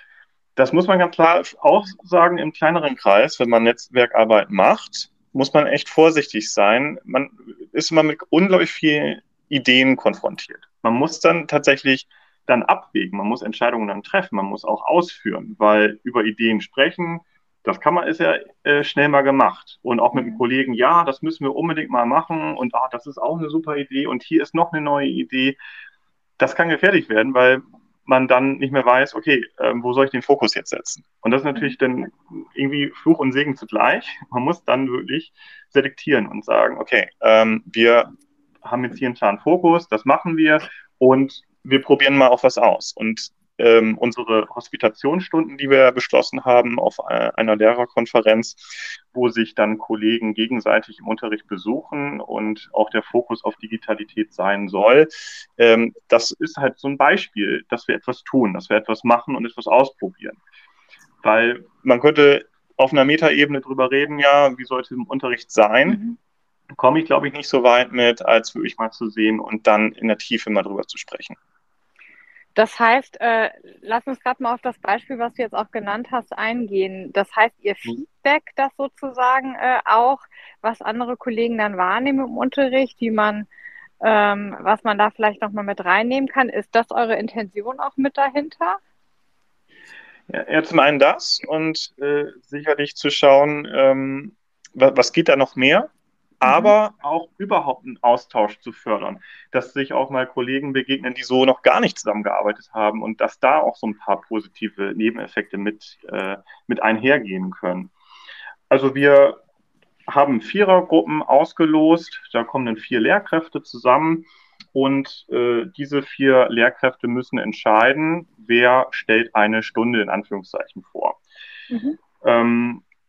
Das muss man ganz klar auch sagen im kleineren Kreis, wenn man Netzwerkarbeit macht, muss man echt vorsichtig sein. Man ist immer mit unglaublich vielen Ideen konfrontiert. Man muss dann tatsächlich dann abwägen, man muss Entscheidungen dann treffen, man muss auch ausführen, weil über Ideen sprechen, das kann man, ist ja äh, schnell mal gemacht. Und auch mit dem mhm. Kollegen, ja, das müssen wir unbedingt mal machen und ah, das ist auch eine super Idee und hier ist noch eine neue Idee. Das kann gefährlich werden, weil man dann nicht mehr weiß, okay, äh, wo soll ich den Fokus jetzt setzen? Und das ist natürlich dann irgendwie Fluch und Segen zugleich. Man muss dann wirklich selektieren und sagen, okay, ähm, wir haben jetzt hier einen klaren Fokus, das machen wir und wir probieren mal auch was aus. Und ähm, unsere Hospitationsstunden, die wir beschlossen haben auf äh, einer Lehrerkonferenz, wo sich dann Kollegen gegenseitig im Unterricht besuchen und auch der Fokus auf Digitalität sein soll. Ähm, das ist halt so ein Beispiel, dass wir etwas tun, dass wir etwas machen und etwas ausprobieren. Weil man könnte auf einer Metaebene drüber reden, ja, wie sollte im Unterricht sein? Mhm komme ich, glaube ich, nicht so weit mit, als wirklich mal zu sehen und dann in der Tiefe mal drüber zu sprechen. Das heißt, äh, lass uns gerade mal auf das Beispiel, was du jetzt auch genannt hast, eingehen. Das heißt, ihr mhm. Feedback das sozusagen äh, auch, was andere Kollegen dann wahrnehmen im Unterricht, wie man, ähm, was man da vielleicht nochmal mit reinnehmen kann. Ist das eure Intention auch mit dahinter? Ja, ja zum einen das und äh, sicherlich zu schauen, ähm, was, was geht da noch mehr? Mhm. aber auch überhaupt einen Austausch zu fördern, dass sich auch mal Kollegen begegnen, die so noch gar nicht zusammengearbeitet haben und dass da auch so ein paar positive Nebeneffekte mit, äh, mit einhergehen können. Also wir haben Vierergruppen ausgelost, da kommen dann vier Lehrkräfte zusammen und äh, diese vier Lehrkräfte müssen entscheiden, wer stellt eine Stunde in Anführungszeichen vor. Mhm. Ähm,